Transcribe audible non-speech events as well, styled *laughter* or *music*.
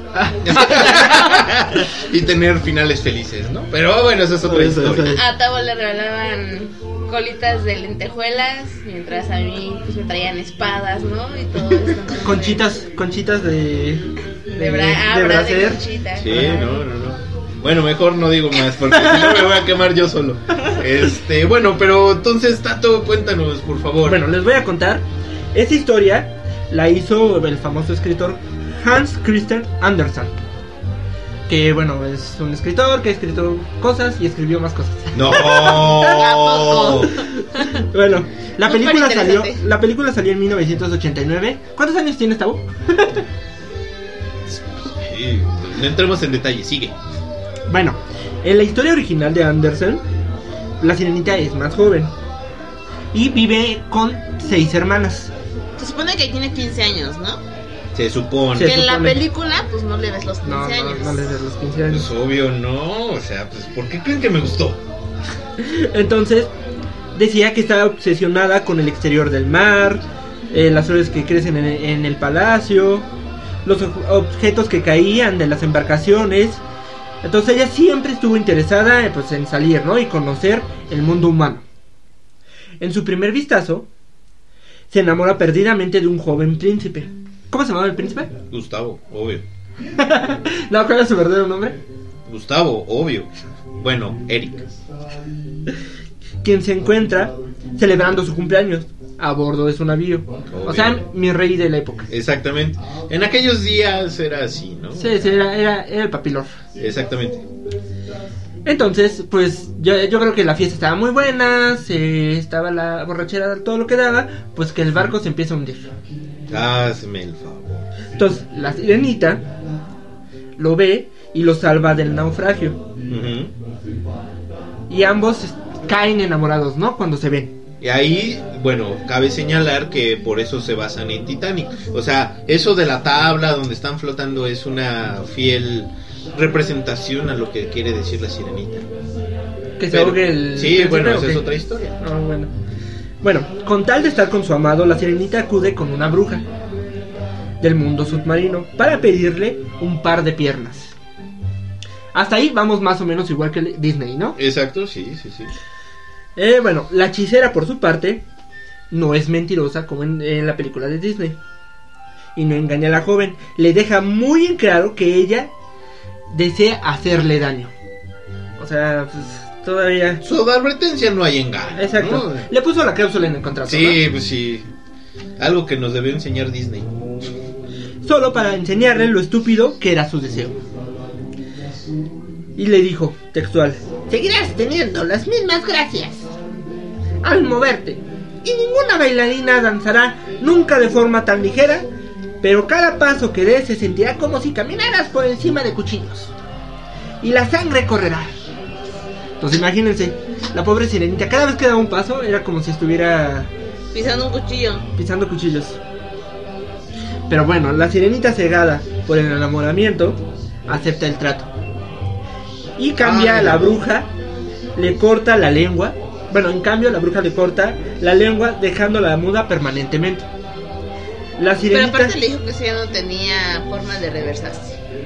*laughs* *laughs* y tener finales felices, ¿no? Pero bueno, esa es otra historia. A Tavo le regalaban colitas de lentejuelas, mientras a mí pues me traían espadas, ¿no? Y todo esto. Conchitas, conchitas de. De, bra ah, de bra- de. Sí, no, no, no. Bueno, mejor no digo más porque si no me voy a quemar yo solo. Este, bueno, pero entonces, Tato, cuéntanos, por favor. Bueno, les voy a contar. Esta historia la hizo el famoso escritor Hans Christian Andersen. Que bueno, es un escritor que ha escrito cosas y escribió más cosas. No. *laughs* Bueno, la Súper película salió, la película salió en 1989. ¿Cuántos años tienes, Tabo? Sí, no entremos en detalle, sigue. Bueno, en la historia original de Andersen, la sirenita es más joven y vive con seis hermanas. Se supone que tiene 15 años, ¿no? Se supone. Se que en la película, pues no le ves los 15 No, no, años. no les de los 15 años. Pues obvio no, o sea, pues ¿por qué creen que me gustó? Entonces, decía que estaba obsesionada con el exterior del mar, eh, las flores que crecen en, en el palacio, los ob- objetos que caían de las embarcaciones. Entonces ella siempre estuvo interesada eh, pues, en salir, ¿no? Y conocer el mundo humano. En su primer vistazo, se enamora perdidamente de un joven príncipe. ¿Cómo se llamaba el príncipe? Gustavo, obvio. *laughs* No, ¿cuál es su verdadero nombre? Gustavo, obvio. Bueno, Eric. Quien se encuentra celebrando su cumpleaños a bordo de su navío. O sea, mi rey de la época. Exactamente. En aquellos días era así, ¿no? Sí, sí, era, era, era el papilor. Exactamente. Entonces, pues yo, yo creo que la fiesta estaba muy buena, se estaba la borrachera todo lo que daba, pues que el barco se empieza a hundir. Hazme el favor. Entonces, la sirenita lo ve y lo salva del naufragio. Y ambos caen enamorados, ¿no? Cuando se ven. Y ahí, bueno, cabe señalar que por eso se basan en Titanic. O sea, eso de la tabla donde están flotando es una fiel representación a lo que quiere decir la sirenita. Que se Pero- el. sí, bueno, ¿o esa es otra historia. Ah, bueno. Bueno, con tal de estar con su amado, la sirenita acude con una bruja del mundo submarino para pedirle un par de piernas. Hasta ahí vamos más o menos igual que Disney, ¿no? Exacto, sí, sí, sí. Eh, bueno, la hechicera por su parte no es mentirosa como en, en la película de Disney. Y no engaña a la joven. Le deja muy en claro que ella desea hacerle daño. O sea, pues todavía... Su advertencia no hay engaño. Exacto. ¿no? Le puso la cláusula en el contrato. Sí, pues sí. Algo que nos debió enseñar Disney. Solo para enseñarle lo estúpido que era su deseo. Y le dijo, textual, seguirás teniendo las mismas gracias al moverte. Y ninguna bailarina danzará nunca de forma tan ligera, pero cada paso que des se sentirá como si caminaras por encima de cuchillos. Y la sangre correrá. Entonces imagínense, la pobre sirenita, cada vez que daba un paso era como si estuviera Pisando un cuchillo. pisando cuchillos. Pero bueno, la sirenita cegada por el enamoramiento acepta el trato. Y cambia Ay, a la bruja, le corta la lengua. Bueno, en cambio la bruja le corta la lengua dejándola muda permanentemente. La Pero sirenita... aparte le dijo que eso ya no tenía forma de reversarse.